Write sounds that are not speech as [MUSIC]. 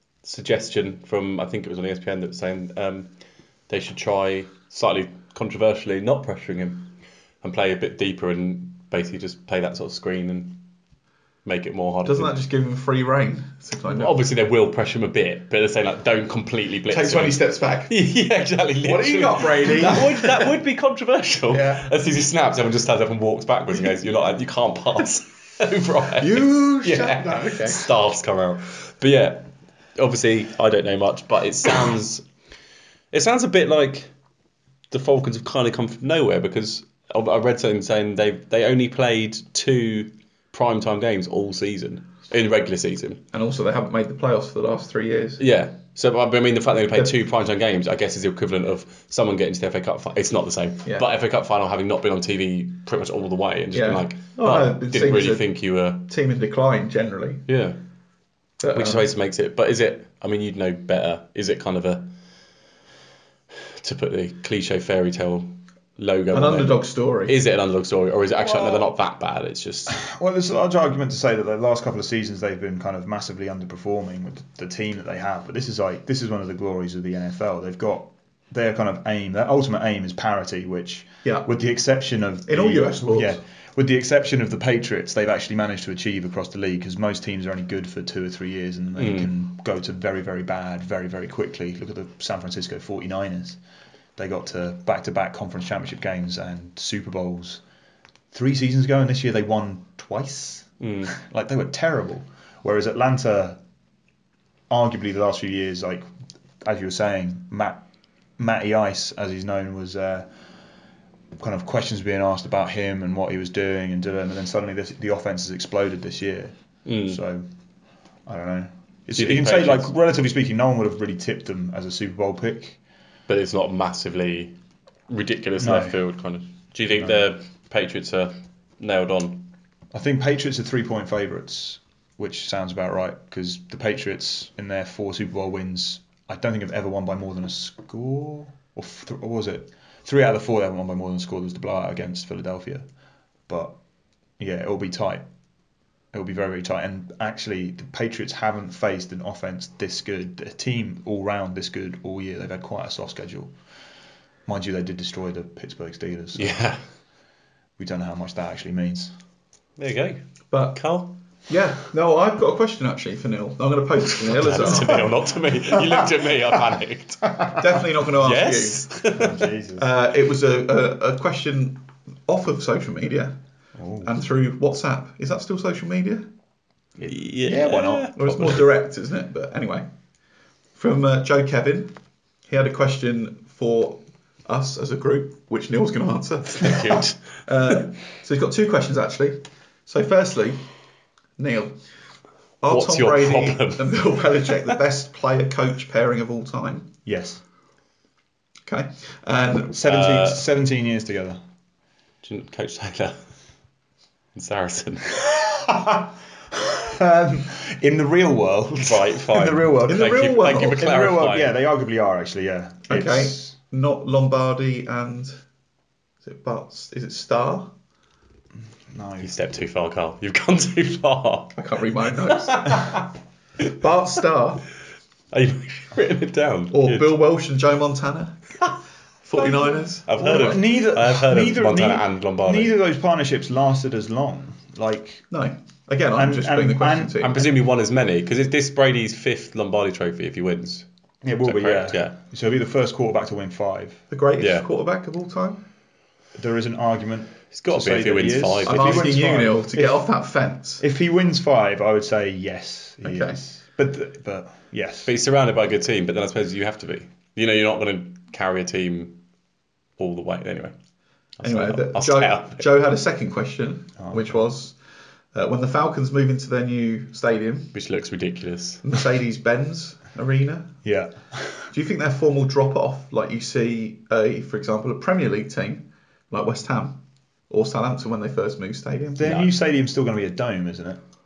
suggestion from I think it was on E ESPN that was saying um, they should try slightly controversially not pressuring him and play a bit deeper and basically just play that sort of screen and make it more hard. Doesn't that just give him free reign? Seems like no. Obviously, they will pressure him a bit, but they're saying like don't completely blitz. Take him. 20 steps back. [LAUGHS] yeah, exactly. What have literally. you got, Brady? That would, that would be controversial. Yeah. As soon as he snaps, everyone just stands up and walks backwards and goes, "You're not. You can't pass." [LAUGHS] O'Brien. You shut [LAUGHS] Yeah. no, okay. Staffs come out. But yeah, obviously I don't know much, but it sounds it sounds a bit like the Falcons have kind of come from nowhere because I- I read something saying they they only played two primetime games all season in regular season. And also, they haven't made the playoffs for the last three years. Yeah. So I mean, the fact they only played two primetime games, I guess, is the equivalent of someone getting to the FA Cup. Fi- it's not the same, Yeah. but FA Cup final having not been on TV pretty much all the way and just Yeah. been like, "Oh, Oh, no, it didn't seems really that- think you were, Team in decline generally. yeah." But, which uh, always makes it. But is it? I mean, you'd know better. Is it kind of a to put the cliche fairy tale logo? an on it, underdog story. Is it an underdog story, or is it actually no? They're not that bad. It's [LAUGHS] just Well, there's a large argument to say that the last couple of seasons they've been kind of massively underperforming with the team that they have. But this is like this is one of the glories of the NFL. They've got their kind of aim, their ultimate aim is parity, which Yeah. with the exception of In the- all US sports. yeah, with the exception of the Patriots, they've actually managed to achieve across the league because most teams are only good for two or three years and they can go to very very bad very very quickly. Look at the San Francisco 49ers. They got to back-to-back conference championship games and Super Bowls three seasons ago, and this year they won twice. mm, Like they were terrible. Whereas Atlanta, arguably the last few years, like as you were saying, Matt Matty Ice, as he's known, was uh, kind of questions being asked about him and what he was doing and doing, and then suddenly this, the offense has exploded this year. mm, So I don't know. It's, Do you you can think say like Patriots- relatively speaking, no one would have really tipped them as a Super Bowl pick. but it's not massively ridiculous No. left field kind of. Do you think the Patriots are nailed on? I think Patriots are three point favourites, which sounds about right because the Patriots, in their four Super Bowl wins, I don't think I've ever won by more than a score. Or, f- th- or was it three out of the four they haven't won by more than a score? There was the blowout against Philadelphia, but yeah, it'll be tight. It'll be very very tight. And actually, the Patriots haven't faced an offense this good, a team all round this good all year. They've had quite a soft schedule. Mind you, they did destroy the Pittsburgh Steelers. so Yeah. We don't know how much that actually means. There you go. But Carl? yeah, no, I've got a question actually for Neil. I'm going to pose it to Neil as That's to me well. or not to me. You looked at me, I [LAUGHS] panicked. Definitely not going to ask you. yes. Jesus. Uh, it was a, a, a question off of social media Oh. and through WhatsApp. Is that still social media? yeah, why not? Or it's more direct, isn't it? But anyway, from uh, Joe Kevin, he had a question for us as a group, which Neil's going to answer. [LAUGHS] Cute. Uh, so he's got two questions actually. So firstly, Neil, are What's Tom your Brady problem? and Bill Belichick the best player-coach pairing of all time? Yes. Okay, and 17, Uh, 17 years together. Didn't Coach Taylor [LAUGHS] and [LAUGHS] Saracen. Um, in the real world. Right, fine. In the real world. In the thank real you, Thank you world. for In In the real clarifying. world, yeah, they arguably are actually, yeah. Okay. It's- not Lombardi and is it Butts? Is it Star? no. You stepped too far, Carl. You've gone too far. I can't read my own notes. [LAUGHS] Bart Starr Are you [LAUGHS] written it down? or Good. Bill Welsh and Joe Montana, [LAUGHS] 49ers. I've heard of neither. I've heard neither, of Montana neither- and Lombardi. Neither of those partnerships lasted as long. Like, No, again, I'm And- just and- putting the question and- to you. And presumably one as many, because it's this Brady's fifth Lombardi trophy if he wins. yeah, will that be, correct? yeah. So he'll be the first quarterback to win five. the greatest Yeah. quarterback of all time. There is an argument. It's got To to be say if he that he wins is. five. I'm he If he- wins asking you, five- Neil, to if- get off that fence. If he wins five, I would say yes. He Okay. is. But, th- but yes. but he's surrounded by a good team, but then I suppose you have to be. You know, you're not going to carry a team all the way. Anyway. I'll Anyway, stay the- up. I'll stay Joe, up. Joe had a second question, Oh, which okay. was uh, when the Falcons move into their new stadium, Which looks ridiculous. Mercedes Benz Arena, yeah. do you think their form will drop off like you see, a, for example, a Premier League team like West Ham or Southampton when they first moved stadium? Their No. new stadium's still going to be a dome, isn't it?